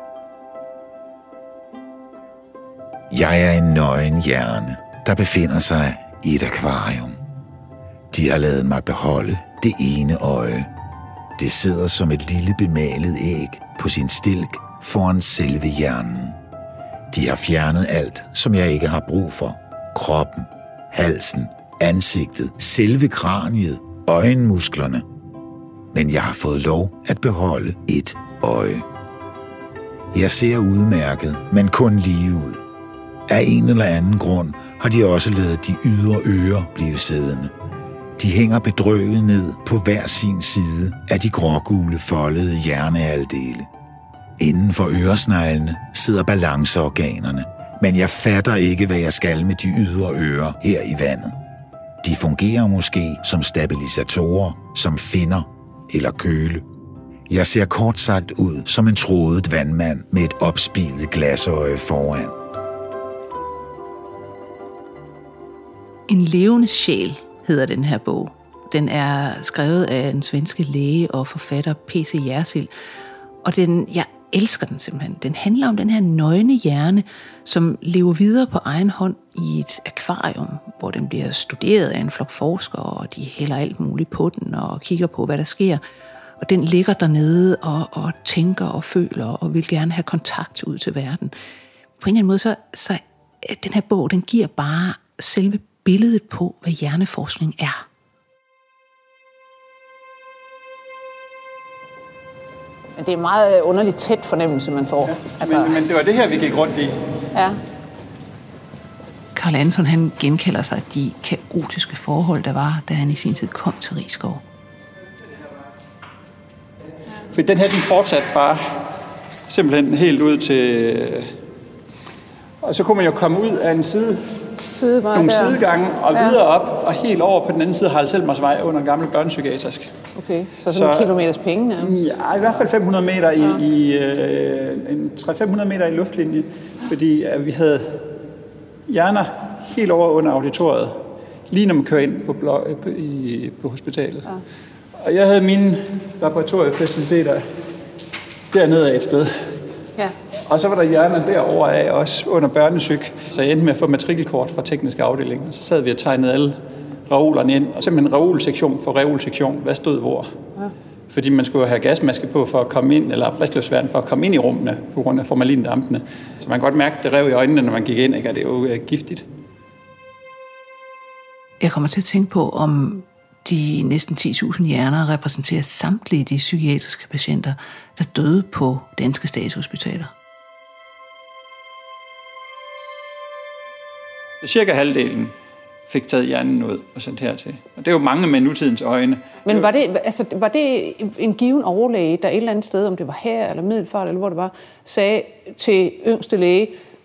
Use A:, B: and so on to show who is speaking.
A: Jeg er en nøgen hjerne, der befinder sig i et akvarium. De har lavet mig beholde det ene øje. Det sidder som et lille bemalet æg på sin stilk foran selve hjernen. De har fjernet alt, som jeg ikke har brug for. Kroppen, halsen, ansigtet, selve kraniet øjenmusklerne. Men jeg har fået lov at beholde et øje. Jeg ser udmærket, men kun lige ud. Af en eller anden grund har de også lavet de ydre ører blive siddende. De hænger bedrøvet ned på hver sin side af de grågule foldede hjernealdele. Inden for øresneglene sidder balanceorganerne, men jeg fatter ikke, hvad jeg skal med de ydre ører her i vandet. De fungerer måske som stabilisatorer, som finder eller køle. Jeg ser kort sagt ud som en trådet vandmand med et opspilet glasøje foran.
B: En levende sjæl hedder den her bog. Den er skrevet af en svenske læge og forfatter P.C. Jersild. Og den, jeg elsker den simpelthen. Den handler om den her nøgne hjerne, som lever videre på egen hånd i et akvarium, hvor den bliver studeret af en flok forskere, og de hælder alt muligt på den og kigger på, hvad der sker. Og den ligger dernede og, og tænker og føler og vil gerne have kontakt ud til verden. På en eller anden måde, så, så den her bog, den giver bare selve billedet på, hvad hjerneforskning er.
C: Men det er en meget underligt tæt fornemmelse, man får.
D: Altså... Men, men det var det her, vi gik rundt i.
C: Ja.
B: Karl Anton han genkalder sig de kaotiske forhold, der var, da han i sin tid kom til Rigskov.
D: For den her, den fortsatte bare simpelthen helt ud til... Og så kunne man jo komme ud af en side,
C: Sidevej
D: nogle
C: der.
D: sidegange og
C: Ja.
D: videre op, og helt over på den anden side har Selmersvej under en gammel børnepsykiatrisk.
C: Okay, så sådan en
D: Så-
C: kilometers penge nærmest.
D: Ja, i hvert fald 500 meter i, ja. i øh, en 300-500 meter i luftlinje, fordi at vi havde hjerner helt over under auditoriet, lige når man kører ind på, blok, på, i, på hospitalet. Ja. Og jeg havde mine laboratoriefaciliteter dernede af et sted.
C: Ja.
D: Og så var der hjerner derovre af også under børnesyg. Så jeg endte med at få matrikelkort fra tekniske afdelinger. Så sad vi og tegnede alle reolerne ind. Og simpelthen reolsektion for reolsektion. Hvad stod hvor? Ja. Fordi man skulle have gasmaske på for at komme ind, eller fristløbsverden for at komme ind i rummene, på grund af formalindampene. Så man kan godt mærke, at det rev i øjnene, når man gik ind, ikke? og det er jo øh, giftigt.
B: Jeg kommer til at tænke på, om de næsten 10.000 hjerner repræsenterer samtlige de psykiatriske patienter, der døde på danske statshospitaler.
D: Cirka halvdelen fik taget hjernen ud og sendt hertil. Og det er jo mange med nutidens øjne.
C: Men var det, altså, var det en given overlæge, der et eller andet sted, om det var her eller Middelfart, eller hvor det var, sagde til yngste læge,